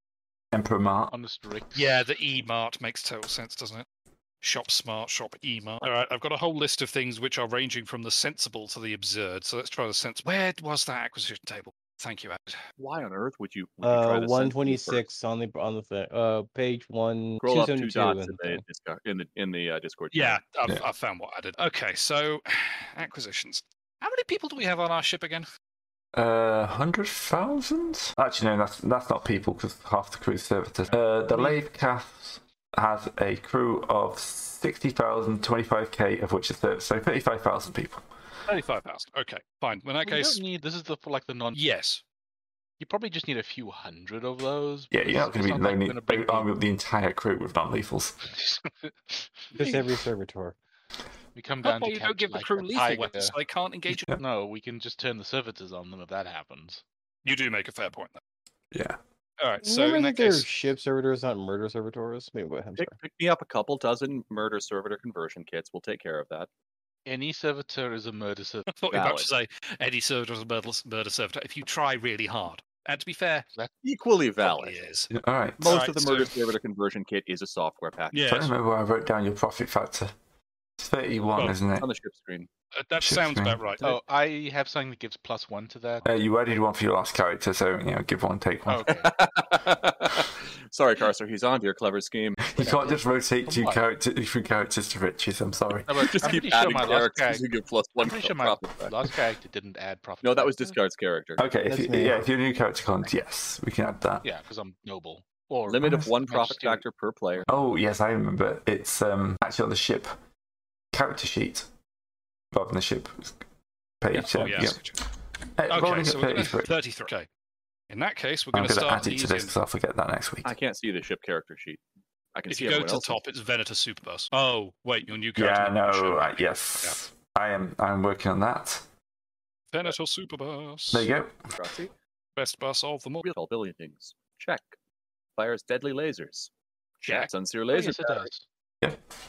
Emperor Mark. Honest Rick. Yeah, the E Mart makes total sense, doesn't it? Shop smart, shop E Mart. All right, I've got a whole list of things which are ranging from the sensible to the absurd. So let's try the sense. Where was that acquisition table? Thank you, Ed. Why on earth would you? Would you try Uh, to send one me twenty first? six on the on the thing. Uh, page one Scroll up two 272 dots in in the the thing. Discord, in the in the uh, Discord. Yeah, channel. I've, I've found what I did. Okay, so acquisitions. How many people do we have on our ship again? Uh, hundred thousand? Actually, no, that's that's not people because half the crew is servitors. Uh, the Lave Cast has a crew of 60,000, 25k of which is service, so 35,000 people. 35,000. Okay, fine. In that Well, you case, don't need. This is the for like the non. yes. You probably just need a few hundred of those. Yeah, you're not going because to be it's not like lonely. gonna bring arming up the entire crew with non lethals. um, people- Just every servitor. we come How down about to you don't capture, give the like, crew a lethal weapons tiger. so they can't engage in- No, we can just turn the servitors on them if that happens. You do make a fair point, though. Yeah. All right, so in Remember that they're case, ship servitors, not murder servitors. Maybe what I'm Pick, sorry. pick me up a couple dozen murder servitor conversion kits. We'll take care of that. Any servitor is a murder I servitor. thought you were about to say Eddie Server does a murder, murder servitor if you try really hard. And to be fair, Equally valid. probably is. All right. Most Alright, of the murder so- servitor conversion kit is a software package. Try to remember where I wrote down your profit factor. It's 31, Well, isn't it? On the ship screen. Uh, that Shit, sounds man. about right. Oh, I have something that gives plus one to that. Uh, you added one for your last character, so you know, give one, take one. Okay. Sorry, Carcer. He's on to your clever scheme. you can't just rotate two Come on. characters, three characters to riches. I'm sorry. No, but Just I'm keep pretty sure adding my last characters. character, You get plus one. I'm pretty sure my profit factor. last character didn't add profit. No, that was factor. discard's character. Okay, if That's you, me. yeah, if you're a new character cons, yes, we can add that. Yeah, because I'm noble. Or Limit of honestly, one I'm profit stupid. factor per player. Oh yes, I remember. It's um actually on the ship character sheet rather than the ship page. Oh, uh, yes. Uh, Okay, rolling so at we're gonna, 33. 33. Okay. In that case, we're I'm going to going to add start it to this using. because I'll forget that next week. I can't see the ship character sheet. I can If see you go everyone to the else's. top, it's Venator Superbus. Oh, wait, your new character. Yeah, name is no, Sherlock. right, yes, I am. I'm working on that. Venator Superbus. There you go. Roxy. Best bus of them all. Real tall building things. Check. Fires deadly lasers. Check. Sunseer Oh, laser. yes, it does.